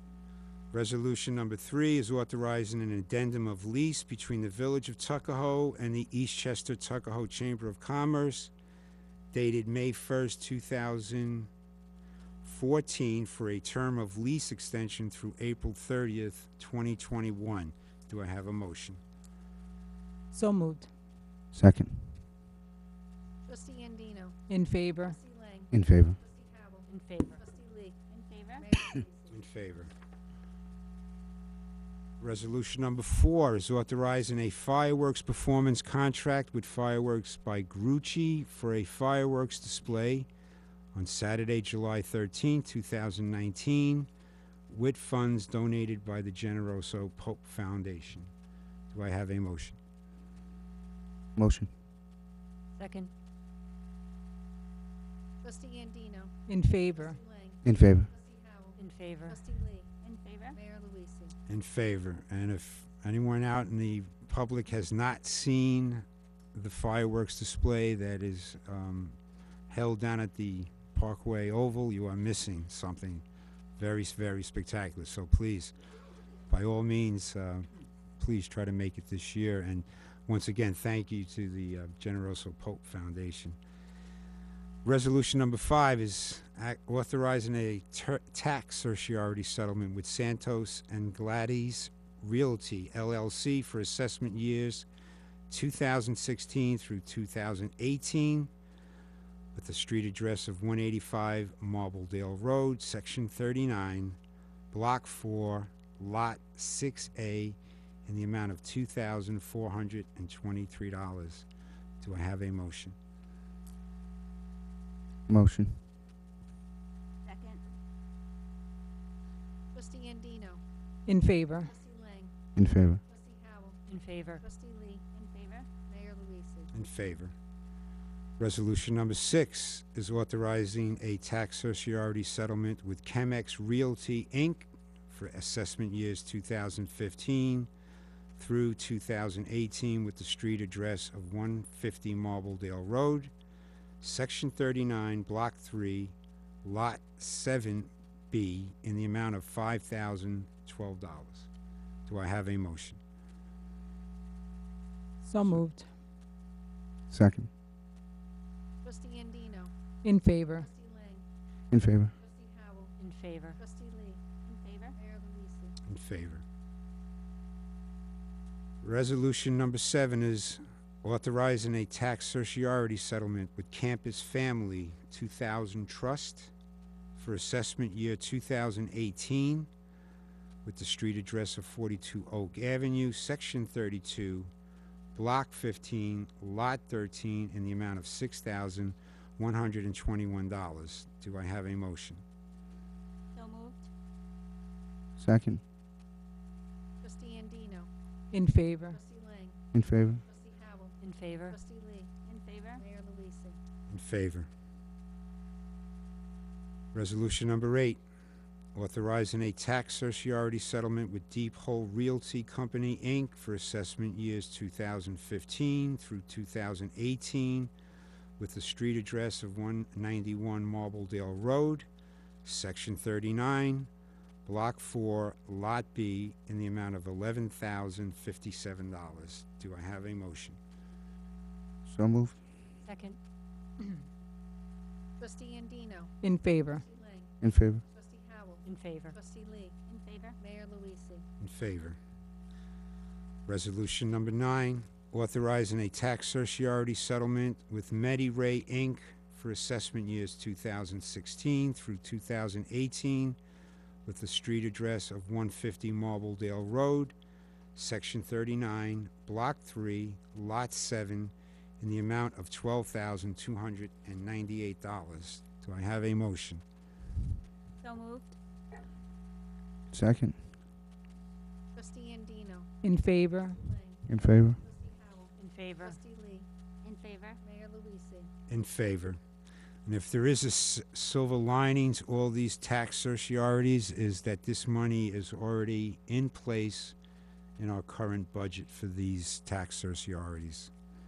Resolution number three is authorizing an addendum of lease between the Village of Tuckahoe and the Eastchester Tuckahoe Chamber of Commerce dated May 1st, 2014, for a term of lease extension through April 30th, 2021. Do I have a motion? So moved. Second. Trustee Andino. In favor. Trustee Lang. In favor. Trustee Howell. In favor. Trustee Lee. In favor? Mayor Luise. In favor. Resolution number four is authorizing a fireworks performance contract with fireworks by Grucci for a fireworks display on Saturday, July 13, 2019, with funds donated by the Generoso Pope Foundation. Do I have a motion? Motion. Second. Trustee Andino. In favor. Trustee Lang. In favor. Trustee Howell. In favor. Trustee Lee. In favor? Mayor Luise. In favor. And if anyone out in the public has not seen the fireworks display that is um, held down at the Parkway Oval, you are missing something very, s- very spectacular. So please, by all means, uh, please try to make it this year. And once again, thank you to the uh, Generoso Pope Foundation. Resolution number five is ac- authorizing a ter- tax certiorari settlement with Santos and Gladys Realty LLC for assessment years 2016 through 2018 with the street address of 185 Marbledale Road, Section 39, Block 4, Lot 6A, in the amount of $2,423. Do I have a motion? Motion. Second? Trustee Andino. In favor. Trustee Lang. In favor. Trustee Howell. In favor. Trustee Lee. In favor? Mayor Luise. In favor. Resolution number six is authorizing a tax sociarity settlement with Chemex Realty, Inc. for assessment years 2015 through 2018 with the street address of 150 Marbledale Road, Section 39, Block 3, Lot 7B, in the amount of $5,012. Do I have a motion? So moved. Second. Trustee Andino. In favor. Trustee Lang. In favor. Trustee Howell. In favor. Trustee Lee. In favor? Mayor Luise. In favor. Resolution number seven is authorizing a tax certiorari settlement with Campus Family 2000 Trust for assessment year 2018 with the street address of 42 Oak Avenue, Section 32, Block 15, Lot 13, in the amount of $6,121. Do I have a motion? So moved? Second. Trustee Andino. In favor. Trustee Lang. In favor. Trustee Howell. In favor. Trustee Lee. In favor? Mayor Luise. In favor. Resolution number eight, authorizing a tax certiorari settlement with Deep Hole Realty Company, Inc. for assessment years 2015 through 2018 with the street address of 191 Marbledale Road, Section 39, Block 4, Lot B, in the amount of $11,057. Do I have a motion? So moved. Second. Trustee Andino. In favor. Trustee Lang. In favor. Trustee Howell. In favor. Trustee Lee. In favor? Mayor Luise. In favor. Resolution number nine, authorizing a tax certiorari settlement with Medi Ray Inc. for assessment years 2016 through 2018 with the street address of 150 Marbledale Road, Section 39, Block 3, Lot 7, in the amount of $12,298. Do I have a motion? So moved? Second. Trustee Andino. In favor. Lang. In favor. Trustee Howell. In favor. Trustee Lee. In favor? Mayor Luise. in favor. And if there is a s- silver lining to all these tax certiorarities is that this money is already in place in our current budget for these tax certiorarities.